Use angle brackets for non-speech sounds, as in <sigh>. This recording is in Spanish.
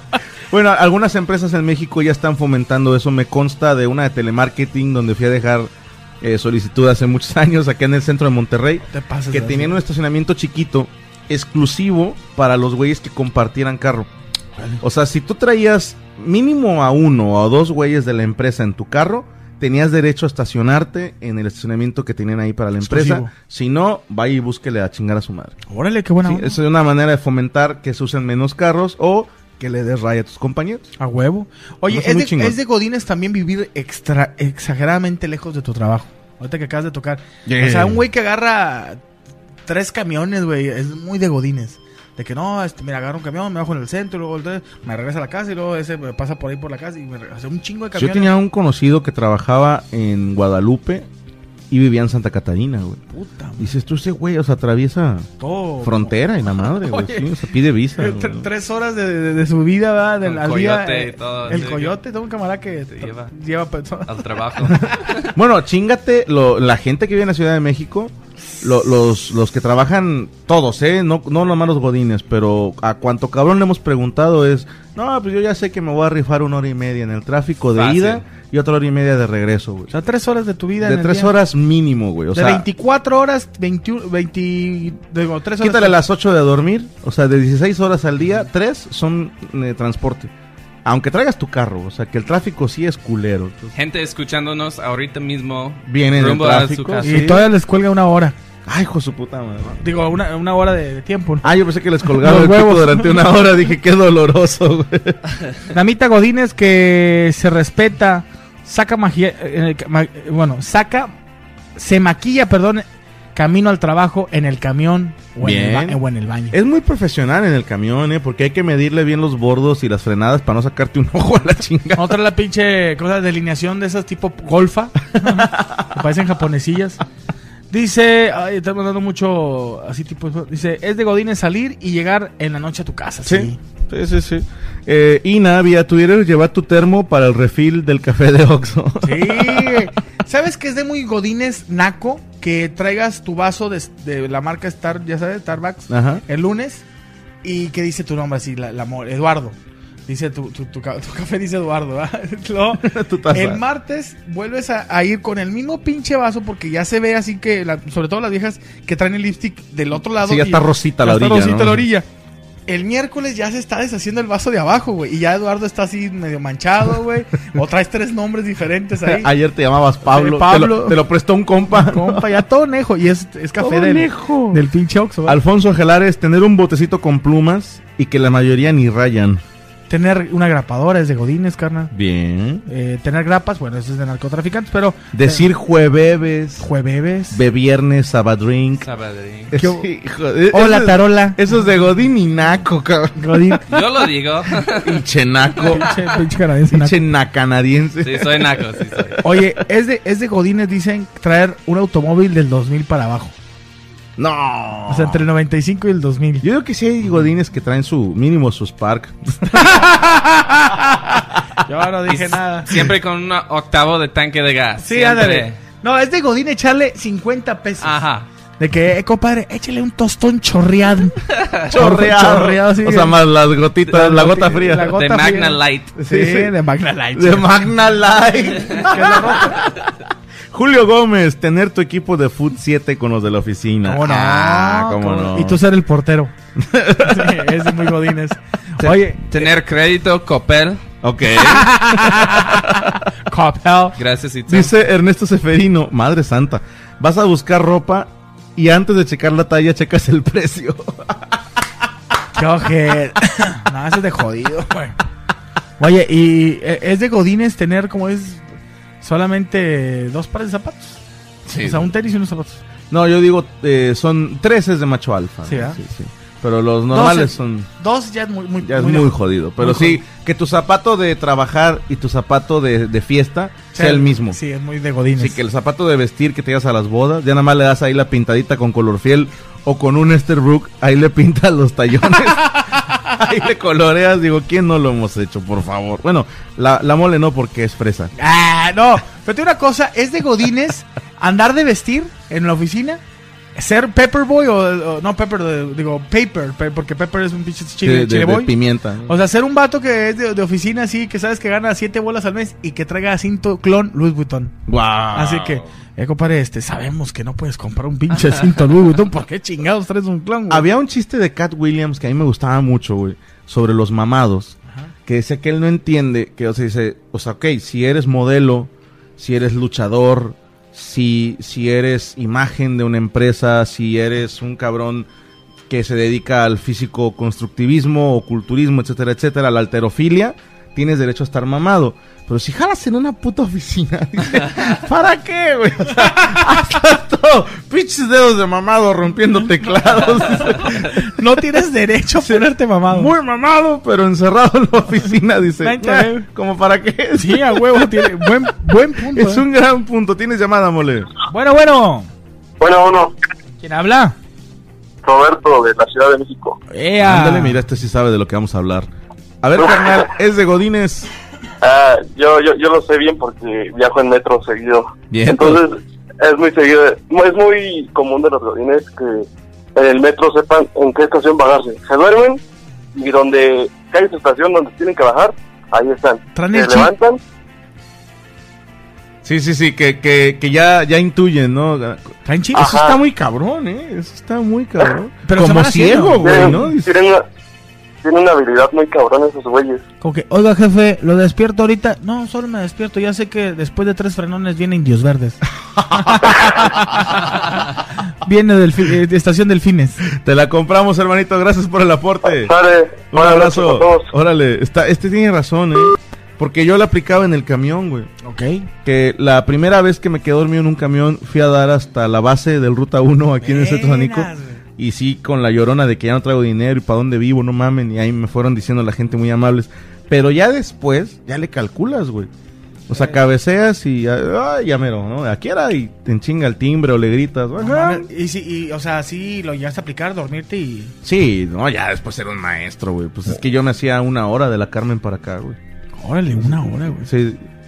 Bueno, algunas empresas en México ya están fomentando eso. Me consta de una de telemarketing donde fui a dejar eh, solicitud hace muchos <laughs> años acá en el centro de Monterrey. Te pasas, que ¿verdad? tenían un estacionamiento chiquito exclusivo para los güeyes que compartieran carro. O sea, si tú traías mínimo a uno o a dos güeyes de la empresa en tu carro, tenías derecho a estacionarte en el estacionamiento que tenían ahí para la empresa. Exclusivo. Si no, vaya y búsquele a chingar a su madre. Órale, qué buena Sí, onda. eso es una manera de fomentar que se usen menos carros o que le des raya a tus compañeros. A huevo. Oye, No, está es muy de, chingón. es de Godines también vivir extra, exageradamente lejos de tu trabajo. Ahorita que acabas de tocar. Yeah. O sea, un güey que agarra tres camiones, güey, es muy de Godines. De que no, este, mira, agarro un camión, me bajo en el centro, y luego el tres, me regresa a la casa y luego ese me pasa por ahí por la casa y me regresa. O sea, un chingo de Yo camiones. tenía un conocido que trabajaba en Guadalupe y vivía en Santa Catarina, güey. Puta madre. Dices tú, ese güey, o sea, atraviesa Todo. frontera y la madre, güey. Oye. sí, o sea, <laughs> pide visa. güey. Tre- <laughs> Tres horas de, de- de su vida, ¿verdad? Del, Con al día. coyote y eh, todo, el sí, coyote, todo un camarada que tra- lleva, lleva. personas. Al trabajo. Bueno, chingate lo- la gente que vive en la Ciudad de México, lo- los, los que trabajan, todos, ¿eh? No, no nomás los godines, pero a cuanto cabrón le hemos preguntado es, no, pues yo ya sé que me voy a rifar una hora y media en el tráfico de Fácil. ida y otra hora y media de regreso, güey. O sea, tres horas de tu vida. De en el tres día. horas mínimo, güey. O de sea, 24 horas, 21, 20, digo, tres horas. quítale las 8 de dormir, o sea, de 16 horas al día, 3 son eh, transporte. Aunque traigas tu carro, o sea, que el tráfico sí es culero. Entonces, Gente escuchándonos ahorita mismo. Vienen en el rumbo a su tráfico. casa. Y todavía les cuelga una hora. Ay, hijo de su puta madre. Digo, una, una hora de, de tiempo. Ah, yo pensé que les colgaba Los el huevo huevos. durante una hora. Dije, qué doloroso, güey. Namita Godínez que se respeta, saca magia, eh, eh, ma- eh, bueno, saca, se maquilla, perdón, camino al trabajo en el camión o, En, el Bien. ba- o en el baño. Es muy profesional en el camión, ¿eh? Porque hay que medirle bien los bordos y las frenadas para no sacarte un <laughs> ojo a la chingada. Otra la pinche cosa de delineación de esas tipo golfa. que parecen japonesillas. Dice, ay, está mandando mucho así tipo. Dice, es de Godínez salir y llegar en la noche a tu casa. Sí. sí, sí. sí. Eh, Ina, vía Twitter, lleva tu termo para el refil del café de Oxxo. Sí. ¿Sabes que es de muy Godínez naco que traigas tu vaso de, de la marca Star, ya sabes, Starbucks <laughs> Ajá. el lunes y que dice tu nombre así, la, la mo- Eduardo. Dice tu, tu- tu ca- tu café, dice Eduardo. ¿verdad? <laughs> Luego, Tu taza. El martes vuelves a, a ir con el mismo pinche vaso porque ya se ve así que, la- sobre todo las viejas que traen el lipstick del otro lado. Sí, ya y- está rosita ya la está orilla, rosita ¿no? la orilla. El miércoles ya se está deshaciendo el vaso de abajo, güey. Y ya Eduardo está así medio manchado, güey. O traes tres nombres diferentes <laughs> ahí. Ayer te llamabas Pablo. Sí, Eh, Pablo. Te, lo, te lo prestó un compa. Compa, ya todo nejo. Y es, es café Todo del, nejo. del pinche Oxxo. ¿verdad? Alfonso Gelares, tener un botecito con plumas y que la mayoría ni rayan. Tener una grapadora es de Godines, carnal. Bien. Eh, tener grapas, bueno, eso es de narcotraficantes, pero. Decir jueves. Jueves. De viernes, sabadrink. Sabadrink. Es- ¿Qué- hijo de- Hola, eso es- tarola. Eso es de Godín y Naco, cabrón. <laughs> Godín. Yo lo digo. <laughs> Pinche Naco. Pinche- pinche canadiense naco. Pinche nacanadiense. Sí, soy naco, sí soy. Oye, es de, es de Godines, dicen, traer un automóvil del 2000 para abajo. No. O sea, entre el 95 y el 2000. Yo creo que sí hay godines que traen su mínimo su <laughs> Spark. Yo no dije Y nada. Siempre con un octavo de tanque de gas. Sí, siempre. ándale. Ah. No, es de Godín echarle 50 pesos. Ajá. De que, eh, compadre, échale un tostón chorreado. <laughs> Chorreado. Chorreado, sí. o sea, más las gotitas, la gota fría. La gota de fría. Magna Light. Sí, de Magna Light. De <laughs> Magna Light. Julio Gómez, tener tu equipo de Food 7 con los de la oficina. ¿Cómo no? Ah, cómo ¿Cómo no. Y tú ser el <laughs> portero. Sí, es muy Godínez. Oye, Tener crédito, Copel. <laughs> Ok. Coppel. Gracias, Itzel. Dice Ernesto Seferino, madre santa, vas a buscar ropa y antes de checar la talla checas el <laughs> precio. Qué ojete. <laughs> no, eso es de jodido, güey. Oye, ¿y eh, es de Godines tener como es solamente dos pares de zapatos? Sí. O sea, un tenis y unos zapatos. No, yo digo, eh, son 13 de macho alfa. Sí, ¿no? ¿verdad? Pero los normales Doce. son... Dos ya es muy, muy, Ya es muy muy, lejos. jodido. Muy Pero sí, que tu zapato de trabajar y tu zapato de, de fiesta sea, el mismo. Sí, es muy de Godines. Sí, que el zapato de vestir que te llevas a las bodas, ya nada más le das ahí la pintadita con color fiel o con un Esterbrook, ahí le pintas los <laughs> tallones. ahí le coloreas. Digo, ¿quién no lo hemos hecho, por favor? Bueno, la, la mole no porque es fresa. Ah, no. Pero te digo una cosa, es de Godines andar de vestir en la oficina. Ser Pepperboy o, o- no Pepper, de- digo Paper, pe- porque Pepper es un pinche chile, de, de- chile de boy. pimienta. O sea, ser un vato que es de, de oficina así, que sabes que gana siete bolas al mes y que traiga cinto clon Louis Vuitton. Guau. Así que, Ah. eh, compadre, este, sabemos que no puedes comprar un pinche cinto Louis Vuitton, ¿por qué chingados traes un clon? güey? Había un chiste de Cat Williams que a mí me gustaba mucho, güey, sobre los mamados. Que decía que él no entiende, que o sea, dice, o sea, ok, si eres modelo, si eres luchador, si, si eres imagen de una empresa, si eres un cabrón que se dedica al físico constructivismo o culturismo, etcétera, etcétera, a la alterofilia, tienes derecho a estar mamado. Pero si jalas en una puta oficina, <laughs> dice, ¿para qué, güey? <laughs> O sea, haz todo, pinches dedos de mamado rompiendo teclados. <laughs> No tienes derecho a ponerte mamado. Muy mamado, pero encerrado en la oficina, dice. Vente, "Ah, ven". ¿Como para qué? Sí, a huevo tiene. Buen, buen punto. Es eh. un gran punto. Tienes llamada, mole. Bueno, bueno. Bueno, uno, ¿Quién habla? Roberto de la Ciudad de México. Ea. Ándale, mira, este sí sabe de lo que vamos a hablar. A ver, carnal, es de Godines. Ah, yo, yo, yo lo sé bien porque viajo en metro seguido. Bien. Entonces, es muy seguido. Es muy común de los godines que en el metro sepan en qué estación bajarse. Se duermen y donde cae su estación donde tienen que bajar, ahí están. Traen Se el chip. levantan. Sí, sí, sí, que, que, que ya, ya intuyen, ¿no? ¿Traen chip? Eso Ajá. está muy cabrón, ¿eh? Eso está muy cabrón. Pero se Como van haciendo. ciego, güey, tienen, ¿no? Dice- tienen una, tienen una habilidad muy cabrona esos güeyes. Como que, oiga jefe, lo despierto ahorita. No, solo me despierto. Ya sé que después de tres frenones viene Indios <laughs> Verdes. viene del fi- eh, de Estación Delfines. Te la compramos, hermanito. Gracias por el aporte. Sale, Un buenas abrazo. noches a todos. Órale, está, este tiene razón, ¿eh? Porque yo la aplicaba en el camión, güey. Ok. que la primera vez que me quedé dormido en un camión fui a dar hasta la base del Ruta 1 aquí en el Centro Sanico. Veras, güey. Y sí, con la llorona de que ya no traigo dinero y para dónde vivo, no mamen. Y ahí me fueron diciendo la gente muy amables. Pero ya después, ya le calculas, güey. O sea, cabeceas y ya, ay, ya mero, ¿no? Aquí era y te enchinga el timbre o le gritas. "Ajá". y, sí, y, o sea, sí lo llegaste a aplicar, dormirte y... Sí, no, ya después era un maestro, güey. Pues es que yo me hacía una hora de la Carmen para acá, güey. Órale, una hora, güey. Sí,